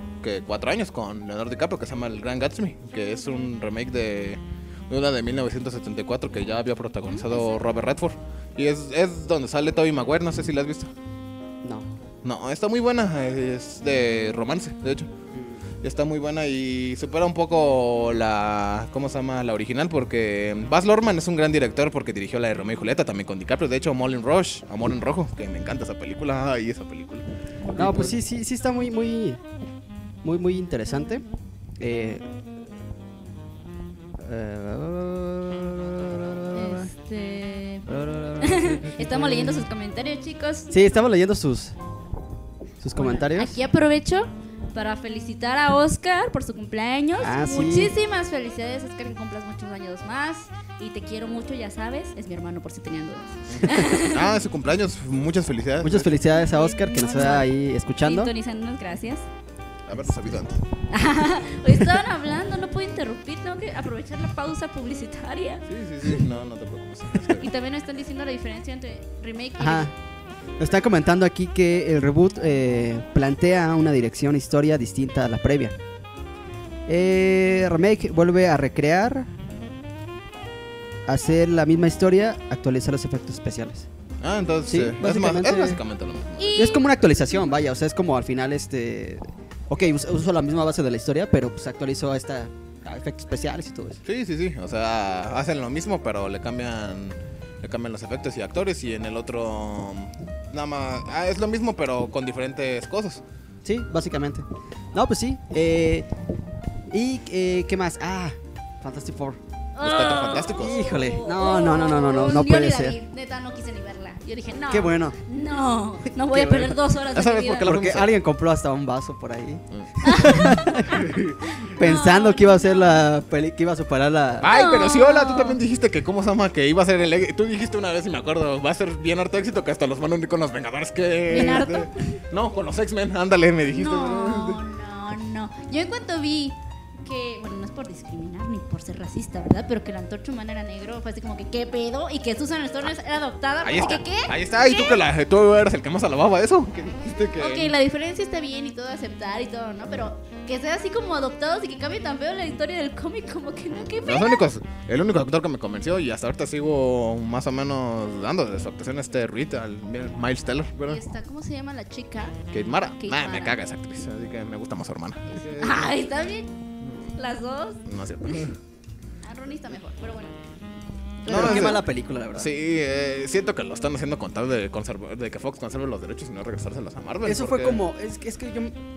que cuatro años con Leonardo DiCaprio que se llama El Gran Gatsby, que es un remake de de una de 1974 que ya había protagonizado Robert Redford. Y es, es donde sale Tobey Maguire, no sé si la has visto. No. No, está muy buena, es de romance, de hecho. Está muy buena y supera un poco la. ¿Cómo se llama? La original, porque Baz Luhrmann es un gran director porque dirigió la de Romeo y Julieta también con DiCaprio. De hecho, Moulin Rush, Amor en Rojo, que me encanta esa película. Ay, esa película. No, pues sí, sí, sí está muy, muy, muy, muy interesante. Eh, eh, Este... Estamos leyendo sus comentarios, chicos. Sí, estamos leyendo sus sus comentarios. Aquí aprovecho para felicitar a Oscar por su cumpleaños. Ah, sí. Muchísimas felicidades, Oscar, que cumplas muchos años más. Y te quiero mucho, ya sabes. Es mi hermano, por si tenían dudas. Ah, su cumpleaños, muchas felicidades. Muchas felicidades a Oscar que nos está ahí escuchando. Sintonizándonos, gracias. Haber sabido antes. Hoy estaban hablando, no puedo interrumpir, tengo que aprovechar la pausa publicitaria. Sí, sí, sí. No, no te preocupes. Y también nos están diciendo la diferencia entre remake y... Ajá. Nos está comentando aquí que el reboot eh, plantea una dirección e historia distinta a la previa. Eh, remake vuelve a recrear, hacer la misma historia, actualizar los efectos especiales. Ah, entonces. Sí, eh, es, más- básicamente- es básicamente lo mismo. Y- Es como una actualización, vaya, o sea, es como al final este... Ok, us- uso la misma base de la historia, pero pues actualizo a esta a efectos especiales y todo eso. Sí, sí, sí. O sea, hacen lo mismo, pero le cambian, le cambian los efectos y actores. Y en el otro, nada más, ah, es lo mismo, pero con diferentes cosas. Sí, básicamente. No, pues sí. eh, ¿Y eh, qué más? Ah, Fantastic Four. Oh. Los Cuatro Fantásticos. Híjole, no, no, no, no, no, no, no Yo puede ni la ser. vi, Neta, no quise ni verla. Yo dije, no. Qué bueno. No, no voy Qué a perder bueno. dos horas Ya de mi sabes por vida. qué la- Porque fuimos a- alguien compró hasta un vaso por ahí. Mm. Pensando que iba a ser la peli que iba a superar la. Ay, pero sí, hola, tú No. también dijiste que, ¿cómo se llama? Que iba a ser el. ex- Tú dijiste una vez, y me acuerdo, va a ser bien harto éxito que hasta los van a unir con los Vengadores. que ¿Bien harto? No, con los X-Men, ándale, me dijiste. No, no, no. Yo en cuanto vi que, bueno, no es por discriminar ni por ser racista, ¿verdad? Pero que la antorcha humana era negro, fue así como que, ¿qué pedo? Y que Susan Storm era adoptada. Ahí fue así está. que, ¿qué? Ahí está. Y tú que la, tú eres el que más alababa eso. Que dijiste que. Ok, la diferencia está bien y todo aceptar y todo, ¿no? Pero que sea así como adoptados y que cambie tan feo la historia del cómic, como que no, qué Los pedo. únicos, el único actor que me convenció y hasta ahorita sigo más o menos dando de su actuación este Reed, al Miles Teller, Y ¿verdad? está, ¿cómo se llama la chica? Kate Mara. Kate Mara. Nah, me caga esa actriz, así que me gusta más su hermana. Ay, está bien. Las dos. No es cierto. Ah, Ronnie está mejor, pero bueno. No, No, qué sí. mala película, la verdad. Sí, eh, siento que lo están haciendo con tal de, conservar- de que Fox conserve los derechos y no regresárselos a Marvel. Eso fue porque- como. Es, que- es que yo.